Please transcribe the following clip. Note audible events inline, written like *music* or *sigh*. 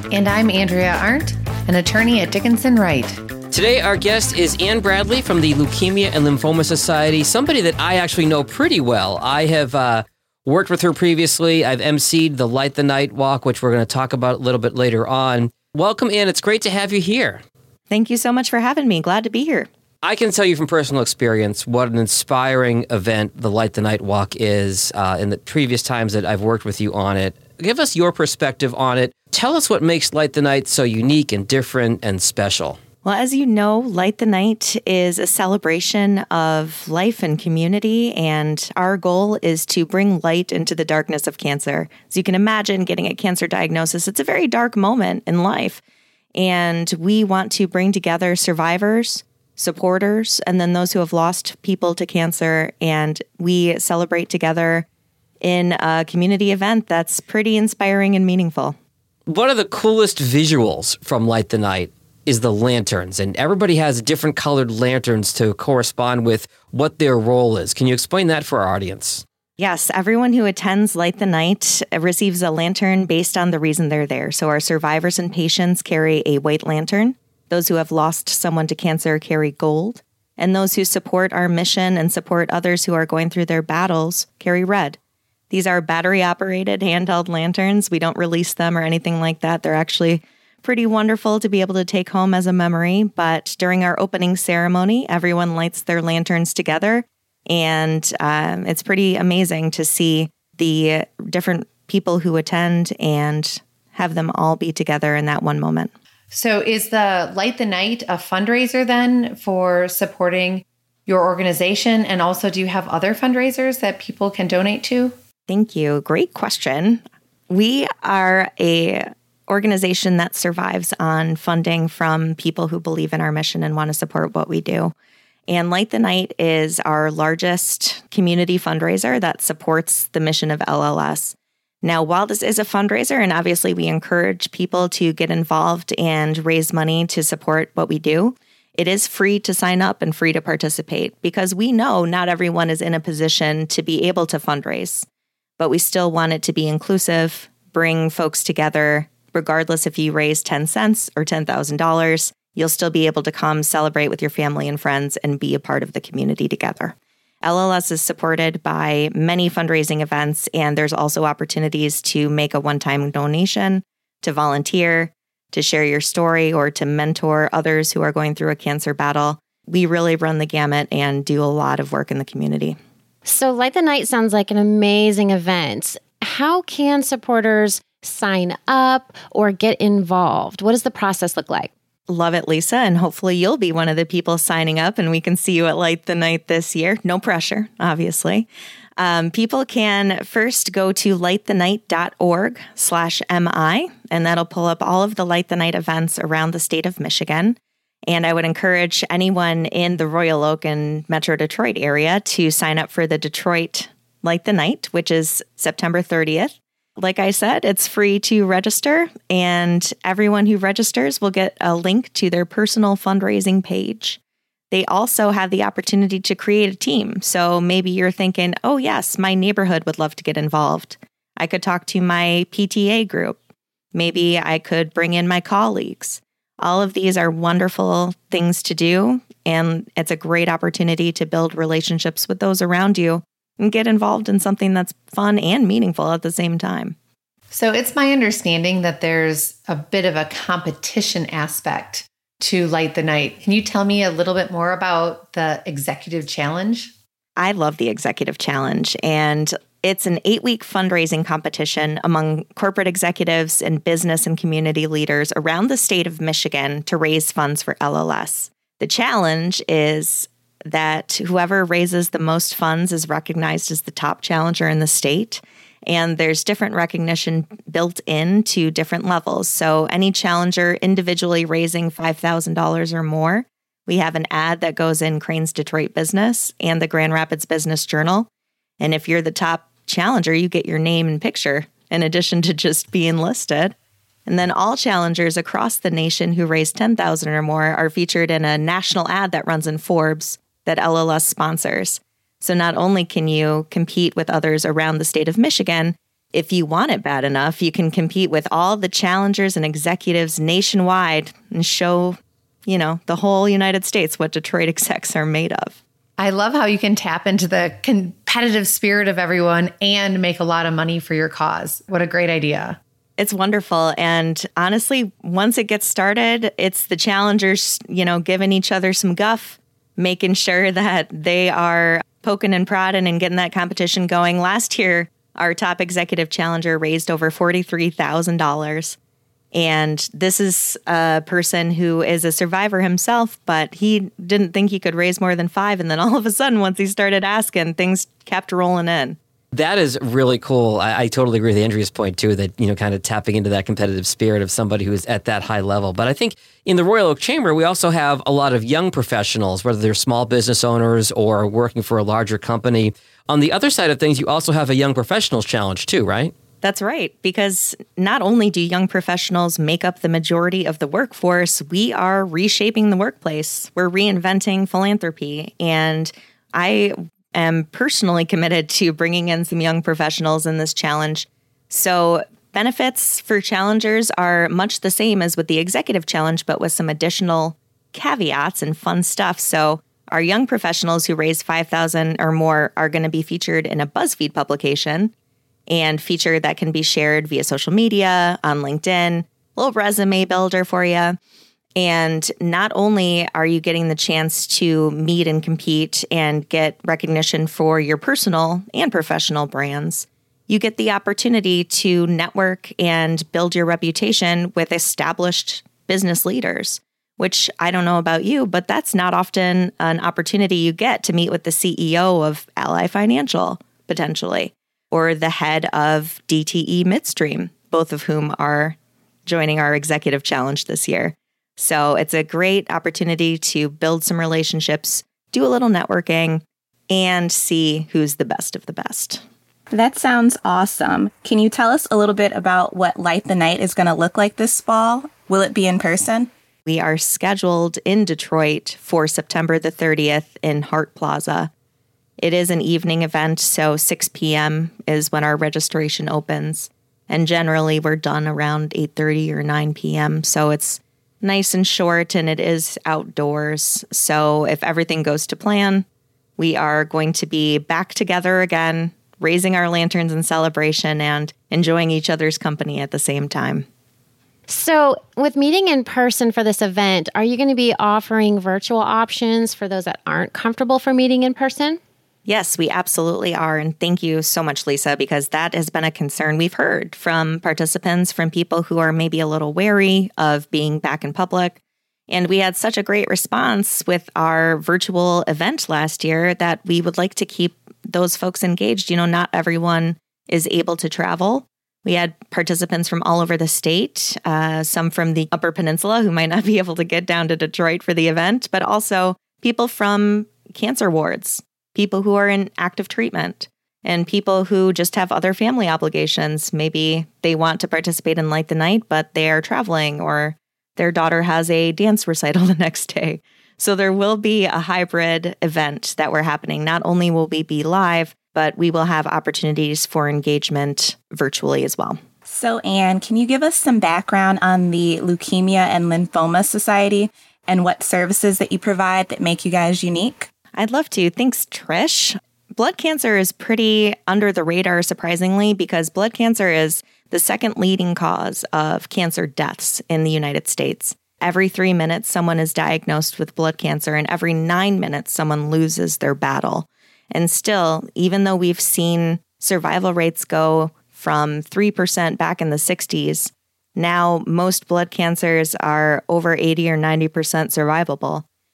And I'm Andrea Arndt, an attorney at Dickinson Wright. Today, our guest is Anne Bradley from the Leukemia and Lymphoma Society, somebody that I actually know pretty well. I have uh, worked with her previously. I've emceed the Light the Night Walk, which we're going to talk about a little bit later on. Welcome, Anne. It's great to have you here. Thank you so much for having me. Glad to be here. I can tell you from personal experience what an inspiring event the Light the Night Walk is uh, in the previous times that I've worked with you on it. Give us your perspective on it. Tell us what makes Light the Night so unique and different and special. Well, as you know, Light the Night is a celebration of life and community, and our goal is to bring light into the darkness of cancer. As you can imagine, getting a cancer diagnosis, it's a very dark moment in life. And we want to bring together survivors, supporters, and then those who have lost people to cancer. And we celebrate together in a community event that's pretty inspiring and meaningful. One of the coolest visuals from Light the Night is the lanterns, and everybody has different colored lanterns to correspond with what their role is. Can you explain that for our audience? Yes, everyone who attends Light the Night uh, receives a lantern based on the reason they're there. So, our survivors and patients carry a white lantern. Those who have lost someone to cancer carry gold. And those who support our mission and support others who are going through their battles carry red. These are battery operated handheld lanterns. We don't release them or anything like that. They're actually pretty wonderful to be able to take home as a memory. But during our opening ceremony, everyone lights their lanterns together. And um, it's pretty amazing to see the different people who attend and have them all be together in that one moment. So, is the Light the Night a fundraiser then for supporting your organization? And also, do you have other fundraisers that people can donate to? Thank you. Great question. We are a organization that survives on funding from people who believe in our mission and want to support what we do. And Light the Night is our largest community fundraiser that supports the mission of LLS. Now, while this is a fundraiser, and obviously we encourage people to get involved and raise money to support what we do, it is free to sign up and free to participate because we know not everyone is in a position to be able to fundraise, but we still want it to be inclusive, bring folks together, regardless if you raise 10 cents or $10,000, you'll still be able to come celebrate with your family and friends and be a part of the community together. LLS is supported by many fundraising events, and there's also opportunities to make a one time donation, to volunteer, to share your story, or to mentor others who are going through a cancer battle. We really run the gamut and do a lot of work in the community. So, Light the Night sounds like an amazing event. How can supporters sign up or get involved? What does the process look like? Love it, Lisa. And hopefully you'll be one of the people signing up and we can see you at Light the Night this year. No pressure, obviously. Um, people can first go to lightthenight.org slash MI, and that'll pull up all of the Light the Night events around the state of Michigan. And I would encourage anyone in the Royal Oak and Metro Detroit area to sign up for the Detroit Light the Night, which is September 30th. Like I said, it's free to register, and everyone who registers will get a link to their personal fundraising page. They also have the opportunity to create a team. So maybe you're thinking, oh, yes, my neighborhood would love to get involved. I could talk to my PTA group. Maybe I could bring in my colleagues. All of these are wonderful things to do, and it's a great opportunity to build relationships with those around you and get involved in something that's fun and meaningful at the same time. So it's my understanding that there's a bit of a competition aspect to Light the Night. Can you tell me a little bit more about the executive challenge? I love the executive challenge, and it's an eight week fundraising competition among corporate executives and business and community leaders around the state of Michigan to raise funds for LLS. The challenge is that whoever raises the most funds is recognized as the top challenger in the state. And there's different recognition built into different levels. So, any challenger individually raising $5,000 or more, we have an ad that goes in Crain's Detroit Business and the Grand Rapids Business Journal. And if you're the top challenger, you get your name and picture in addition to just being listed. And then all challengers across the nation who raise 10,000 or more are featured in a national ad that runs in Forbes that LLS sponsors. So not only can you compete with others around the state of Michigan, if you want it bad enough, you can compete with all the challengers and executives nationwide and show, you know, the whole United States what Detroit *laughs* execs are made of. I love how you can tap into the competitive spirit of everyone and make a lot of money for your cause. What a great idea. It's wonderful. And honestly, once it gets started, it's the challengers, you know, giving each other some guff, making sure that they are poking and prodding and getting that competition going. Last year, our top executive challenger raised over $43,000. And this is a person who is a survivor himself, but he didn't think he could raise more than five. And then all of a sudden, once he started asking, things kept rolling in. That is really cool. I, I, totally agree with Andrea's point too. That you know, kind of tapping into that competitive spirit of somebody who is at that high level. But I think in the Royal Oak Chamber, we also have a lot of young professionals, whether they're small business owners or working for a larger company. On the other side of things, you also have a young professionals challenge too, right? That's right. Because not only do young professionals make up the majority of the workforce, we are reshaping the workplace. We're reinventing philanthropy. And I am personally committed to bringing in some young professionals in this challenge. So, benefits for challengers are much the same as with the executive challenge, but with some additional caveats and fun stuff. So, our young professionals who raise 5,000 or more are going to be featured in a BuzzFeed publication and feature that can be shared via social media, on LinkedIn, little resume builder for you. And not only are you getting the chance to meet and compete and get recognition for your personal and professional brands, you get the opportunity to network and build your reputation with established business leaders, which I don't know about you, but that's not often an opportunity you get to meet with the CEO of Ally Financial potentially or the head of DTE Midstream, both of whom are joining our executive challenge this year. So it's a great opportunity to build some relationships, do a little networking, and see who's the best of the best. That sounds awesome. Can you tell us a little bit about what Light the Night is going to look like this fall? Will it be in person? We are scheduled in Detroit for September the 30th in Hart Plaza. It is an evening event, so 6 p.m. is when our registration opens. And generally we're done around 8:30 or 9 p.m. So it's nice and short and it is outdoors. So if everything goes to plan, we are going to be back together again, raising our lanterns in celebration and enjoying each other's company at the same time. So, with meeting in person for this event, are you going to be offering virtual options for those that aren't comfortable for meeting in person? Yes, we absolutely are. And thank you so much, Lisa, because that has been a concern we've heard from participants, from people who are maybe a little wary of being back in public. And we had such a great response with our virtual event last year that we would like to keep those folks engaged. You know, not everyone is able to travel. We had participants from all over the state, uh, some from the Upper Peninsula who might not be able to get down to Detroit for the event, but also people from cancer wards people who are in active treatment and people who just have other family obligations. Maybe they want to participate in Light the Night, but they are traveling or their daughter has a dance recital *laughs* the next day. So there will be a hybrid event that we're happening. Not only will we be live, but we will have opportunities for engagement virtually as well. So, Anne, can you give us some background on the Leukemia and Lymphoma Society and what services that you provide that make you guys unique? I'd love to. Thanks, Trish. Blood cancer is pretty under the radar, surprisingly, because blood cancer is the second leading cause of cancer deaths in the United States. Every three minutes, someone is diagnosed with blood cancer, and every nine minutes, someone loses their battle. And still, even though we've seen survival rates go from 3% back in the 60s, now most blood cancers are over 80 or 90% survivable